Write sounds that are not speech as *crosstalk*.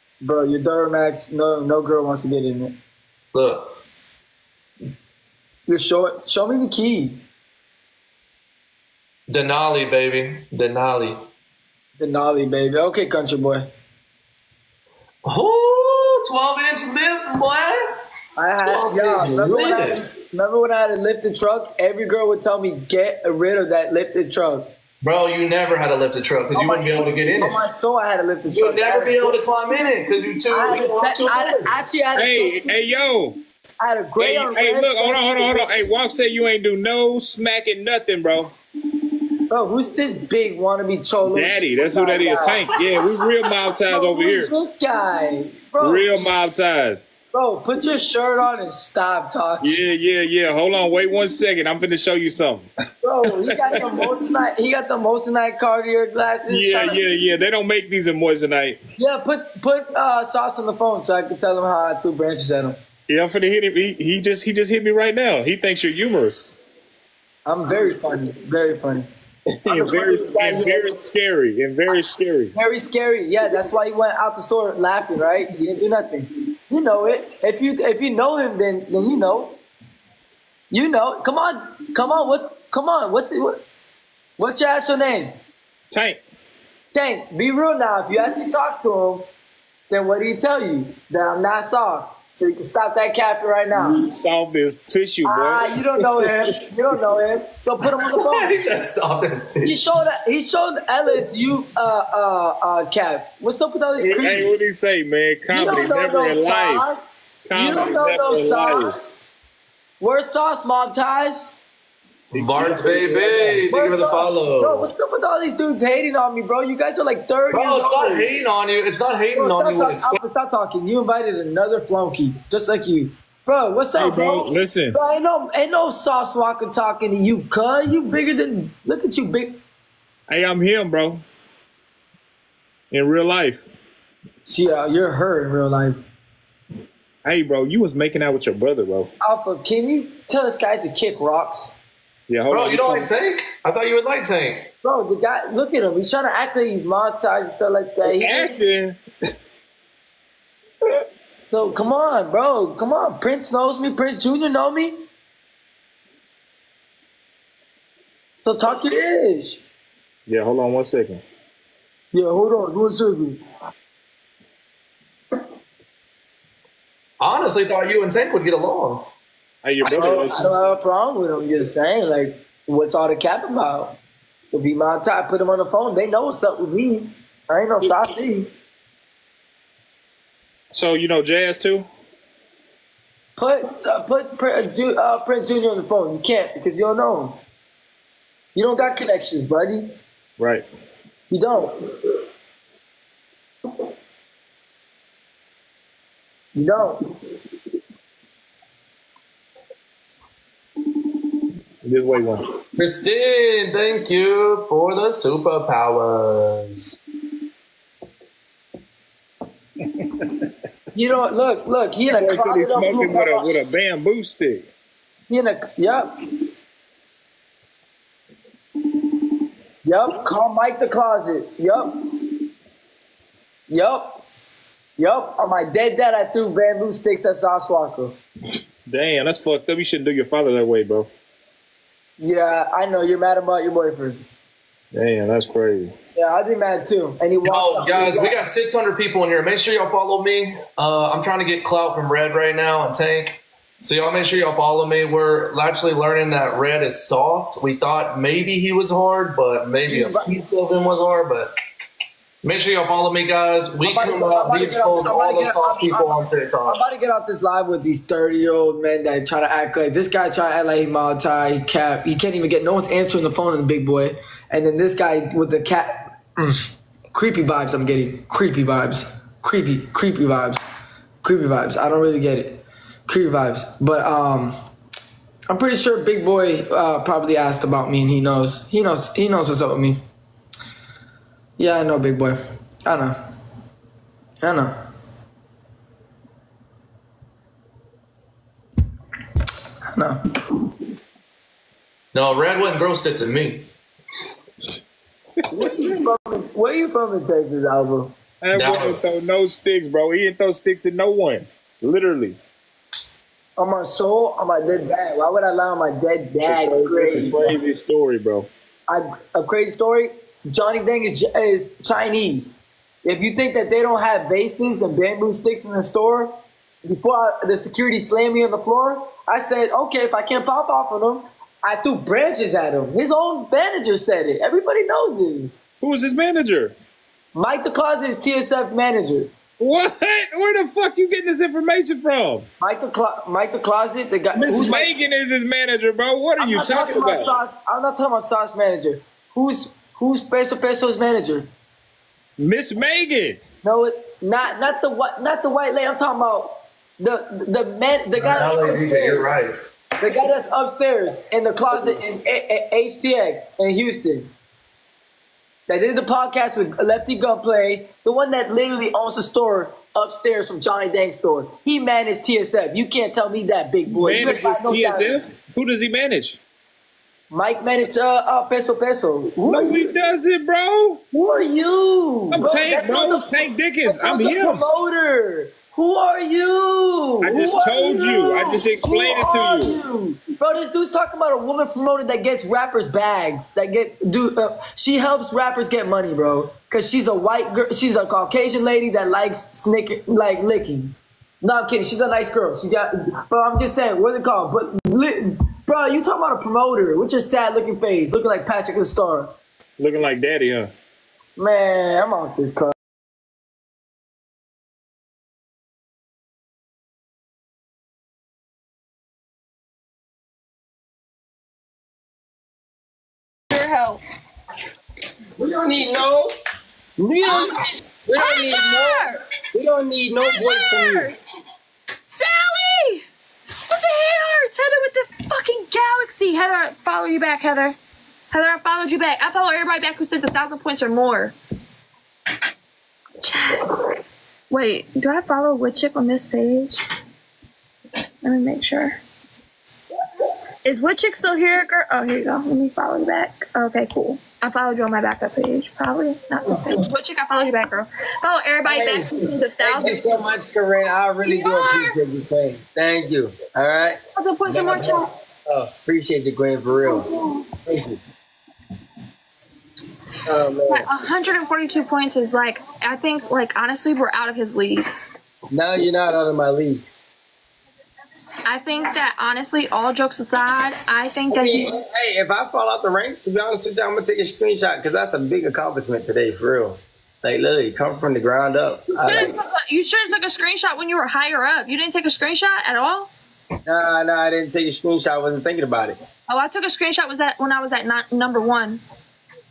Bro, your Duramax, no, no girl wants to get in it. Look, you show short. Show me the key. Denali, baby, Denali. Denali, baby. Okay, country boy. Oh, 12 inch lift, boy. I had, Twelve yeah, remember, when I had, remember when I had a lifted truck? Every girl would tell me, get rid of that lifted truck. Bro, you never had a lifted truck because you wouldn't be able to get in On it. my soul, I had a lifted You truck. would never be able to climb in it because you too. I had, You a, don't too I had, little. actually had a, Hey, hey, yo. I had a gray Hey, hey, look, hold on, hold on, hold on. Hey, Walk said you ain't do no smacking nothing, bro. Bro, who's this big wannabe cholo? Daddy, that's who that is. Tank. Yeah, we real mob ties Bro, over here. who's this guy? Bro, Real mob ties. bro, put your shirt on and stop talking. Yeah, yeah, yeah. Hold on, wait one second. I'm finna show you something. Bro, he got the moissanite. *laughs* He got the moissanite Cartier glasses. Yeah, yeah, yeah. They don't make these in Moissanite. Yeah, put put uh, sauce on the phone so I can tell him how I threw branches at him. Yeah, I'm finna hit him. He, he just he just hit me right now. He thinks you're humorous. I'm very funny, very funny, *laughs* and very and very scary. And very scary. very scary. Yeah, that's why he went out the store laughing. Right? He didn't do nothing. You know it. If you if you know him, then then you know. You know. Come on, come on. What? Come on. What's it? What, what's your actual name? Tank. Tank. Be real now. If you actually talk to him, then what do he tell you? That I'm not soft. So you can stop that capping right now. Soft as tissue, boy. Ah, you don't know him. You don't know him. So put him on the *laughs* phone. he said soft as He tissue. showed he showed LSU uh uh uh cap. What's up with all these hey, creeps? what do you say, man? Comedy don't know never in life. sauce. You don't know no never in life. sauce. Where's sauce, mob ties? Barnes, baby. Thank you for the follow. Bro, what's up with all these dudes hating on me, bro? You guys are like 30 Bro, it's not hating on you. It's not hating Bro, on stop, you when talk- it's. Alpha, stop talking. You invited another flunky, just like you. Bro, what's Hey, up, bro, bro? listen. Bro, ain't no, ain't no sauce walking talking to you, cuz. You bigger than, look at you, big. Hey, I'm him, bro. In real life. See, uh, you're her in real life. Hey, bro, you was making out with your brother, bro. Alpha, can you tell this guy to kick rocks? Yeah, hold Bro, on. you don't like Tank? I thought you would like Tank. Bro, the guy, look at him. He's trying to act like he's monetized and stuff like that. He- acting. *laughs* so come on, bro. Come on. Prince knows me. Prince Jr. know me. So talk your ish. Yeah, hold on one second. Yeah, hold on. One second. I honestly thought you and Tank would get along. Hey, your I don't, brother. I don't have a problem with him. Just saying, like, what's all the cap about? If he monetized, put him on the phone. They know what's up with me. I ain't no softy. So you know Jazz too? Put uh, put Prince, uh, Prince Junior on the phone. You can't because you don't know him. You don't got connections, buddy. Right. You don't. You don't. Just wait one. Christine, thank you for the superpowers. You don't look. Look, he in a Boy closet he's smoking with a with a bamboo stick. He in a yep. Yup. Call Mike the closet. Yup. Yup. Yup. On my dead dad, I threw bamboo sticks at Sauce Walka. Damn, that's fucked up. You shouldn't do your father that way, bro. Yeah, I know you're mad about your boyfriend. Damn, that's crazy. Yeah, I'd be mad too. And he walked Oh, guys, we got 600 people in here. Make sure y'all follow me. Uh, I'm trying to get clout from Red right now and Tank. So y'all make sure y'all follow me. We're actually learning that Red is soft. We thought maybe he was hard, but maybe a piece of him was hard. But make sure y'all follow me, guys. We I'm about to- come up, we to get off- expose all the soft people I'm- on I'm about to get off this live with these 30 year old men that try to act like this guy try to act like he Maltai, he cap. He can't even get no one's answering the phone in the big boy. And then this guy with the cat mm, creepy vibes I'm getting. Creepy vibes. Creepy, creepy vibes. Creepy vibes. I don't really get it. Creepy vibes. But um I'm pretty sure Big Boy uh, probably asked about me and he knows. He knows he knows what's up with me. Yeah, I know, Big Boy. I know. I know. I know. No, Red wouldn't grow sticks at me. Where you from? Where you from in Texas, Alvaro? That boy Dallas. throw no sticks, bro. He didn't throw sticks at no one. Literally. On my soul, on my dead dad. Why would I lie on my dead dad? It's It's a crazy. crazy story, bro. I, a crazy story. Johnny Dang is, is Chinese. If you think that they don't have vases and bamboo sticks in the store, before I, the security slammed me on the floor, I said, okay, if I can't pop off on them, I threw branches at him. His own manager said it. Everybody knows this. Who was his manager? Mike the Closet is TSF manager. What? Where the fuck you getting this information from? Mike the, Clo- Mike the Closet, the guy. Miss Megan is his manager, bro. What are I'm you not talking talking about? Sauce. I'm not talking about Sauce manager. Who's who's Peso Peso's manager? Miss Megan. No, it, not not the white not the white lady. I'm talking about the the man the guy that's LA DJ, upstairs. you're right. The guy that's upstairs in the closet in A- A- HTX in Houston. That did the podcast with Lefty Gunplay, the one that literally owns the store upstairs from Johnny Dang's store. He managed TSF. You can't tell me that, big boy. Manages ain't got no TSF? Who does he manage? Mike managed uh, uh, Peso Peso. Who No, he doesn't, bro. Who are you? I'm Tank, bro. not the- Tank Dickens. I'm the promoter. Who are you? I just Who told you. I just explained Who it to are you. Bro, this dude's talking about a woman promoter that gets rappers bags. That get dude. Uh, she helps rappers get money, bro. Cause she's a white girl. She's a Caucasian lady that likes snicker, like licking. No, I'm kidding. She's a nice girl. She got. But I'm just saying, what's it called? But li- bro, you talking about a promoter with your sad looking face, looking like Patrick the Star. Looking like daddy, huh? Man, I'm off this car. your help. We don't need no. We don't, we don't need no. We don't need no voice from you. Heather! Sally! What the hell? It's Heather with the fucking galaxy. Heather, I follow you back, Heather. Heather, I followed you back. I follow everybody back who sends a thousand points or more. Chat. Wait, do I follow Woodchick on this page? Let me make sure. Is Woodchick still here, girl? Oh, here you go. Let me follow you back. Okay, cool. I followed you on my backup page. Probably not. Woodchick, I followed you back, girl. Follow everybody back who sends a Thank you thousand, so much, Corinne. I really do You are. appreciate you. Thank you. All right. thousand points or more, chat. Oh, appreciate you, Queen, for real. Thank you. Oh man. Like 142 points is like I think like honestly we're out of his league. No, you're not out of my league. I think that honestly, all jokes aside, I think that he Hey, if I fall out the ranks, to be honest with you, I'm gonna take a screenshot because that's a big accomplishment today, for real. Like literally, come from the ground up. You should have took a screenshot when you were higher up. You didn't take a screenshot at all. Nah, nah, I didn't take a screenshot. I wasn't thinking about it. Oh, I took a screenshot. Was that when I was at not, number one?